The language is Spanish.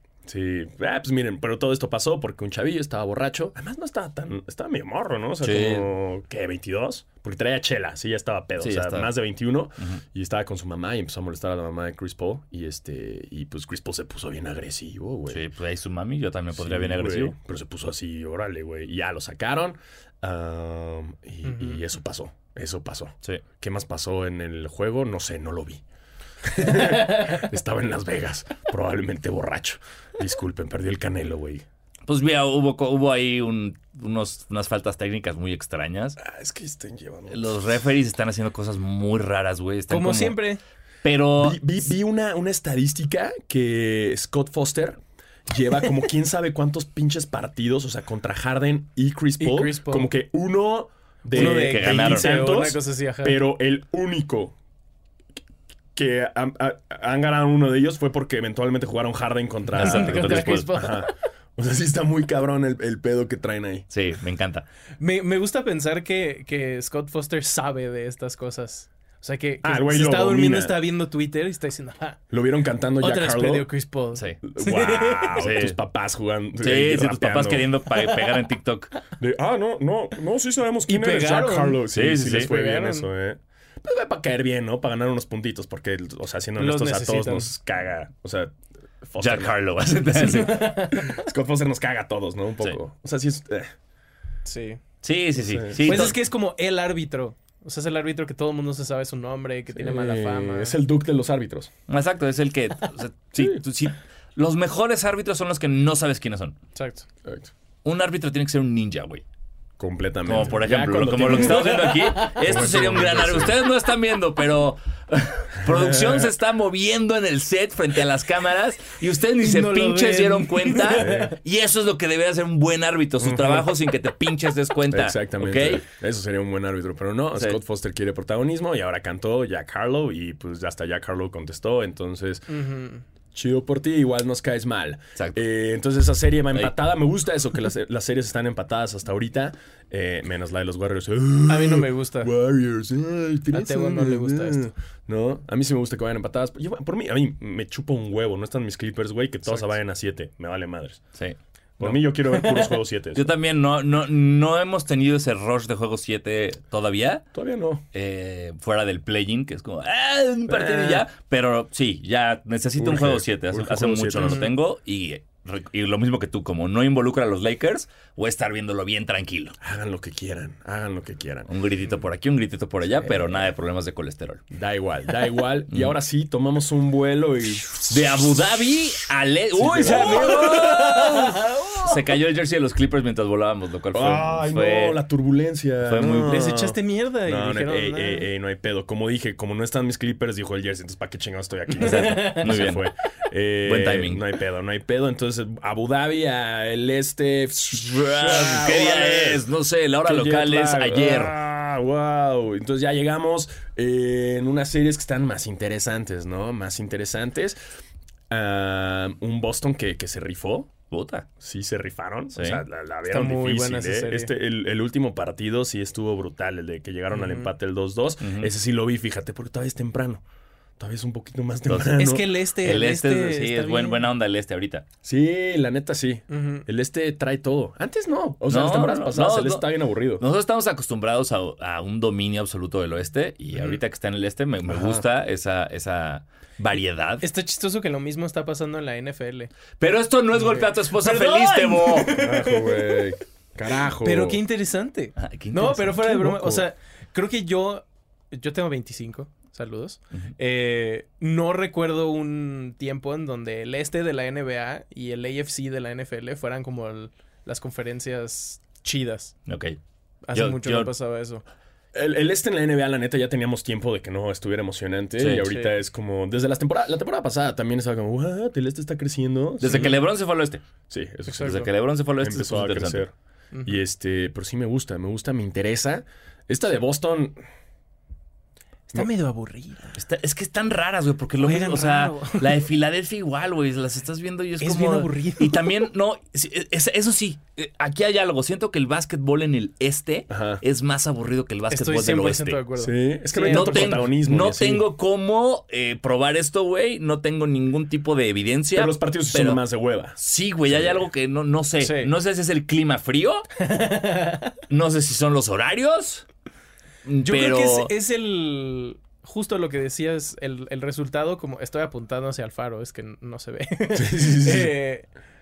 Sí, ah, pues miren, pero todo esto pasó porque un chavillo estaba borracho. Además, no estaba tan. Estaba medio morro, ¿no? O sea, Sí. como. ¿Qué? ¿22? Porque traía chela, sí, ya estaba pedo. Sí, o ya sea, estaba. más de 21. Y estaba con su mamá y empezó a molestar a la mamá de Chris Paul. Y este. Y pues Chris Paul se puso bien agresivo, güey. Sí, pues ahí su mami, yo también podría Sí, bien güey, agresivo. Pero se puso así, órale, güey. Y ya lo sacaron. am, y, y eso pasó. Eso pasó. Sí. ¿Qué más pasó en el juego? No sé, no lo vi. Estaba en Las Vegas, probablemente borracho. Disculpen, perdí el canelo, güey. Pues mira, hubo, co- hubo ahí un- unos, unas faltas técnicas muy extrañas. Ah, es que están llevando. Los referees están haciendo cosas muy raras, güey. Están Como siempre. Pero Vi, vi- vi una, una estadística que Scott Foster lleva como quién sabe cuántos pinches partidos, o sea, contra Harden y Chris Y Paul. Chris Paul. Como que uno de, Uno de que 15 o una tantos, cosa así, ajá. pero el único que han, ha- han ganado uno de ellos fue porque eventualmente jugaron Harden contra, Exacto, contra contra Chris Chris Paul. Paul. Ajá. O sea, sí está muy cabrón el, el pedo que traen ahí. sí, me encanta. Me, me gusta pensar que, que Scott Foster sabe de estas cosas. O sea, que, que Ah, el güey se lo está durmiendo, domina. está viendo Twitter y está diciendo, ajá, Lo vieron cantando Jack otra vez Harlow. perdió Chris Paul. Sí. Wow, Sí. tus papás jugando. ahí Sí, sí, tus papás rapeando. queriendo pa- pegar en TikTok. De, ah, no, no, no, sí sabemos quién Y es Jack pegaron. Harlow. Sí, sí, Sí, sí, les sí. fue Pegaron. bien eso, ¿eh? Pues va para caer bien, ¿no? Para ganar unos puntitos, porque, o sea, siendo Los honestos, a todos necesitan. nos caga. O sea, Foster, Jack Harlow. así te dicen. Scott Foster nos caga a todos, ¿no? Un poco. O sea, sí es... eh. Sí. Sí, sí, sí. sí. Pues to- es que es como el árbitro. O sea, es el árbitro que todo el mundo se sabe su nombre, que tiene mala fama. Eh, Es el Duke de los árbitros. Exacto, es el que. o sea, sí, tú- sí. Los mejores árbitros son los que no sabes quiénes son. Exacto. Exacto. Un árbitro tiene que ser un ninja, güey. Completamente. Como por Ya ejemplo, cuando lo- como lo que tiene- estamos viendo aquí, esto sería un gran árbitro. Ustedes no están viendo, pero producción se está moviendo en el set frente a las cámaras y ustedes ni Y se no lo pinches ven. dieron cuenta. Y eso es lo que debe hacer un buen árbitro, su trabajo sin que te pinches des cuenta. Exactamente. ¿ok? Eso sería un buen árbitro, pero no. Sí. Scott Foster quiere protagonismo y ahora cantó Jack Harlow y pues hasta Jack Harlow contestó. Entonces, chido por ti, igual nos caes mal. Exacto. Eh, entonces esa serie va Ey. empatada. Me gusta eso, que las, las series están empatadas hasta ahorita, eh, menos la de los Warriors. A mí no me gusta. Warriors. ay, tres A Teo no le horas, gusta ah. esto. No, a mí sí me gusta que vayan empatadas. Yo, por mí, a mí me chupa un huevo. No están mis Clippers, güey, que todas se vayan a 7. Me vale madres. Sí. Por mí yo quiero ver puros juegos 7. Yo también no, no, no hemos tenido ese rush de juego 7 todavía. Todavía no. eh, fuera del play-in, que es como, ah, un partido y ya. Pero sí, ya necesito Eh. un Urge, juego 7. Hace, urge hace juego mucho siete. no lo tengo. Y, y lo mismo que tú, como no involucra a los Lakers, voy a estar viéndolo bien tranquilo. Hagan lo que quieran, hagan lo que quieran. Un gritito por aquí, un gritito por allá, pero nada de problemas de colesterol. Da igual, da igual. Mm. y ahora sí, tomamos un vuelo y... De Abu Dhabi a Le- ¡Uy, se ¡Oh! abrió! Se cayó el jersey de los Clippers mientras volábamos, lo cual fue. Ay, fue- no, la turbulencia. fue muy- no. Les echaste mierda y No, no, dijeron, eh, "Ah, ey, "Nah". ey, ey, no hay pedo. Como dije, como no están mis clippers, dijo el Jersey, entonces ¿para qué chingado estoy aquí? Exacto. Muy Se bien. fue. Eh, Buen timing. No hay pedo, no hay pedo. Entonces, Abu Dhabi, a el este. Ah, ¿Qué día es? No sé, la hora Qué local jet es lag. ayer. Ah, wow. Entonces ya llegamos eh, en unas series que están más interesantes, ¿no? Más interesantes. Ah, un Boston que, que se rifó. Puta. Sí, se rifaron. Sí. O sea, la, la vieron muy difícil, buena esa ¿eh? serie. Este, el, el último partido sí estuvo brutal, el de que llegaron al empate el 2-2. Ujú. Ese sí lo vi, fíjate, porque todavía es temprano. Todavía es un poquito más Entonces, temprano. Es que el este. El este, es- sí, está es buen, bien. buena onda el este ahorita. Sí, la neta sí. Ujú. El este trae todo. Antes no. O sea, No, las temporadas no, pasadas no, el este no. está bien aburrido. Nosotros estamos acostumbrados a, a un dominio absoluto del oeste y ahorita que está en el este me, me gusta esa, esa variedad. Está chistoso que lo mismo está pasando en la NFL. Pero esto no es golpear a tu esposa Perdón. feliz, Tebo. Carajo, güey. Carajo. Pero qué interesante. Ah, qué No, interesante. pero fuera de Oh. Qué broma, loco. o sea, creo que yo, yo tengo 25, saludos. Eh, no recuerdo un tiempo en donde el este de la NBA y el AFC de la NFL fueran como el- las conferencias chidas. Ok. Hace Yo- mucho yo- no pasaba eso. El, el este en la NBA, la neta, ya teníamos tiempo de que no estuviera emocionante. Sí, y ahorita sí. es como. Desde las temporadas. La temporada pasada también estaba como, ¿what? El este está creciendo. Desde Sí. que LeBron se fue al oeste. Sí, eso sí. Exacto. Desde que LeBron se fue al oeste se Empezó puso a crecer. interesante. Y este. Pero sí me gusta, me gusta, me interesa. Esta de Boston. Está medio aburrida. Está- es que están raras, güey, porque lo Juegan mismo, o sea, raro. la de Filadelfia igual, güey, las estás viendo y es, Es como... bien aburrido. Y también, no, sí, e, es- eso sí, eh, aquí hay algo. Siento que el básquetbol en el este Ajá. es más aburrido que el Estoy básquetbol del 100% oeste. de acuerdo. Sí. Es que no hay Sí, No, tanto tengo- protagonismo. no y así. tengo cómo eh, probar esto, güey. No tengo ningún tipo de evidencia. Pero los partidos sí pero- son más de hueva. Sí, güey, hay algo que no, no sé. Sí. No sé si es el clima frío. no sé si son los horarios. Yo pero... creo que es, es el... Justo lo que decías, el, el resultado, como estoy apuntando hacia el faro, es que no se ve. Eh,